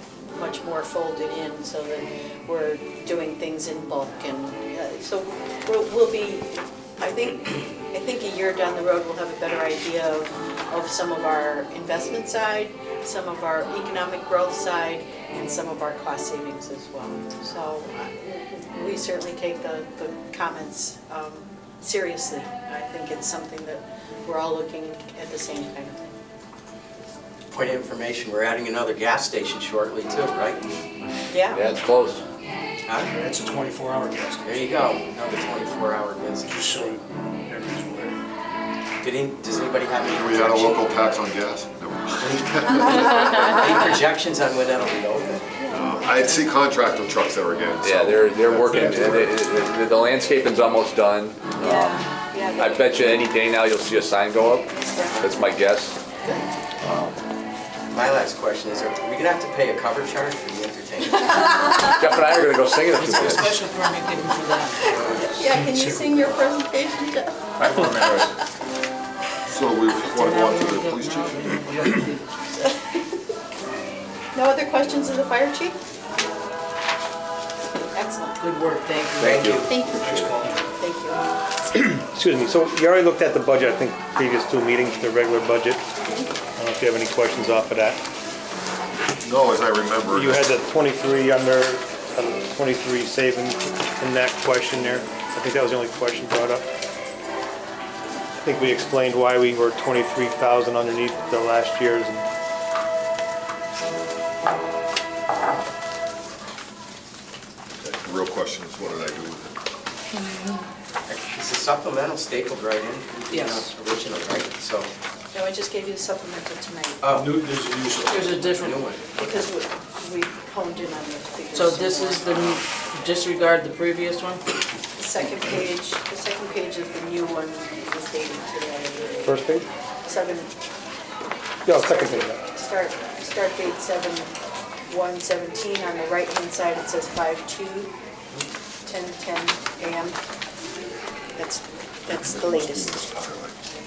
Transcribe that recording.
much more folded in so that we're doing things in bulk and, uh, so we'll, we'll be, I think, I think a year down the road, we'll have a better idea of, of some of our investment side, some of our economic growth side, and some of our cost savings as well. So uh, we certainly take the, the comments um, seriously. I think it's something that we're all looking at the same kind of thing. Point of information, we're adding another gas station shortly too, right? Yeah, it's close. Huh? That's a 24-hour gas There station. you go, another 24-hour business. Just so everyone's aware. Did any, does anybody have any We had a projections? local tax on gas. No. Any projections on when that'll be open? I'd see contractor trucks there again, so. Yeah, they're, they're working, Yeah. the- the- the- the landscaping's almost done. yeah, I yeah. bet you any day now you'll see a sign go up, that's my guess. My last question is, are we gonna have to pay a cover charge for the entertainment? Jeff and I are gonna go sing it a few A minutes. special permit given for that. Yeah, can you sing your presentation, Jeff? I don't remember it. So we want to go out to the police chief. No other questions of the fire chief? Excellent, Good work, thank you. Thank you. thank you, Thanks, Paul. thank you. Excuse me, so you already looked at the budget, I think, previous two meetings, the regular budget. I don't know if you have any questions off of that. No, as I remember. You had the 23 under, um, 23 saving in that question there. I think that was the only question brought up. I think we explained why we were 23,000 underneath the last year's. and The real question is, what did I do with it? It's a supplemental stapled right in. you know, Yes. Original, right? So, No, I just gave you the supplemental tonight oh, New- There's a new store. There's a new different, one. because we- we honed in on the figures. so this is the, new- disregard the previous one? The second page, the second page of the new one was dated today. First page? Seven, No, second page. start, start date seven, one seventeen, on the right-hand side, it says five two, ten, ten AM. That's, that's the latest.